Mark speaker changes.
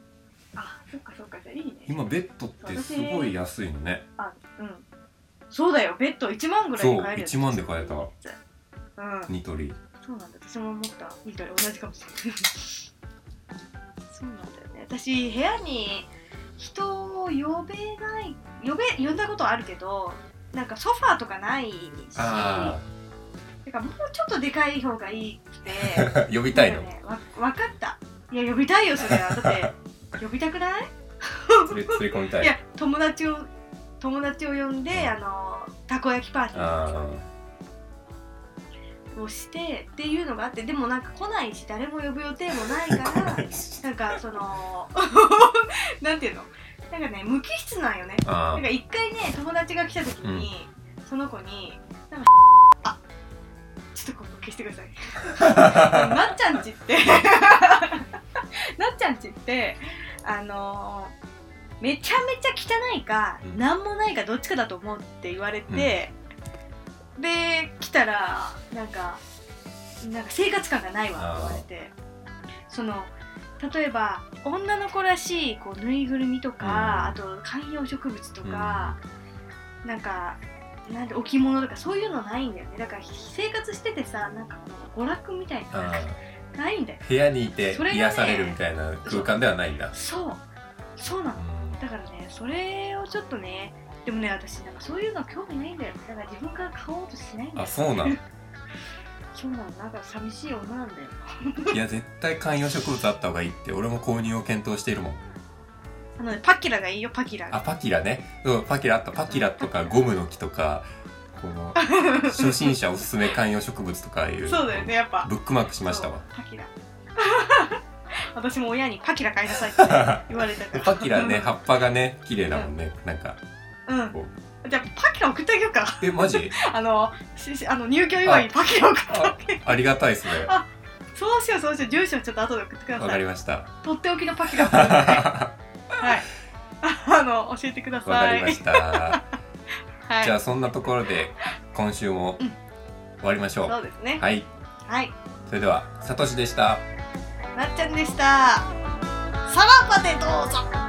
Speaker 1: あ、そっかそっか、じゃあいいね。
Speaker 2: 今ベッドってすごい安いのね
Speaker 1: あ、うん。そうだよ、ベッド1万ぐらいで買えるよね
Speaker 2: そう1万で買えた
Speaker 1: うん。
Speaker 2: ニトリ
Speaker 1: そうなんだ私も思ったみたい同じかもしれない そうなんだよね私部屋に人を呼べない呼べ呼んだことあるけどなんかソファーとかないし
Speaker 2: あ
Speaker 1: てかもうちょっとでかい方がいいくて
Speaker 2: あ呼びたいの
Speaker 1: なんかね、わ分かったいや呼びたいよそれはだって呼びたくない
Speaker 2: 連れ連れ込みた
Speaker 1: い
Speaker 2: い
Speaker 1: や友達を友達を呼んで、あのたこ焼きパーティー
Speaker 2: あ
Speaker 1: をしてっていうのがあってでもなんか来ないし誰も呼ぶ予定もないから なんかその なんていうのなんかね無機質なんよね
Speaker 2: あああ
Speaker 1: なんか一回ね友達が来た時に、その子になんかあちょっとここ消してください なっちゃんちって なっちゃんちってあのーめちゃめちゃ汚いか、
Speaker 2: うん
Speaker 1: なんもないかどっちかだと思うって言われて、で来たらなんかなんか生活感がないわって言われてその例えば女の子らしいこうぬいぐるみとか、あと観葉植物とか、なんかなんて置物とかそういうのないんだよねだから生活しててさなんかこう娯楽みたいなのが
Speaker 2: あ
Speaker 1: ないんだよ
Speaker 2: 部屋にいて
Speaker 1: それがね
Speaker 2: 癒されるみたいな空間ではないんだ
Speaker 1: そうそうな
Speaker 2: う
Speaker 1: の
Speaker 2: ん
Speaker 1: だからねそれをちょっとねでもね私なんかそういうの興味ないんだよだから自分から買おうとしないんだよ
Speaker 2: あそうなん
Speaker 1: そうなのなんか寂しい女なんだよ
Speaker 2: いや絶対観葉植物あった方がいいって俺も購入を検討しているもん
Speaker 1: あのねパキラがいいよパキラ
Speaker 2: あパキラねそうパキラあったパキラとかゴムの木とかこの初心者おすすめ観葉植物とかい う
Speaker 1: そうだよねやっぱ
Speaker 2: ブックマークしましたわ
Speaker 1: そうパキラ 私も親にパキラ買いなさいって言われたか
Speaker 2: で
Speaker 1: ら
Speaker 2: パキラ ね葉っぱがね綺麗だもんねなんか
Speaker 1: うん
Speaker 2: こ
Speaker 1: じゃあパキラ送ってあげようか
Speaker 2: えマジ
Speaker 1: あのししあの入居祝いにパキラ送ってあげよ
Speaker 2: ありがたいっすね
Speaker 1: あうそうしようそうしよう住所ちょっと後で送ってくだ
Speaker 2: わ
Speaker 1: さ
Speaker 2: かり
Speaker 1: い
Speaker 2: ました
Speaker 1: とっておきのパキラ送ってください
Speaker 2: わ
Speaker 1: はいあの教えてくだ
Speaker 2: か
Speaker 1: さい
Speaker 2: りました
Speaker 1: はい
Speaker 2: じゃあそんなところで今週も
Speaker 1: うん
Speaker 2: 終わりましょ
Speaker 1: そう
Speaker 2: う
Speaker 1: ですね
Speaker 2: はい
Speaker 1: はい
Speaker 2: それではさとしで した
Speaker 1: なっちゃんでしたさらばでどうぞ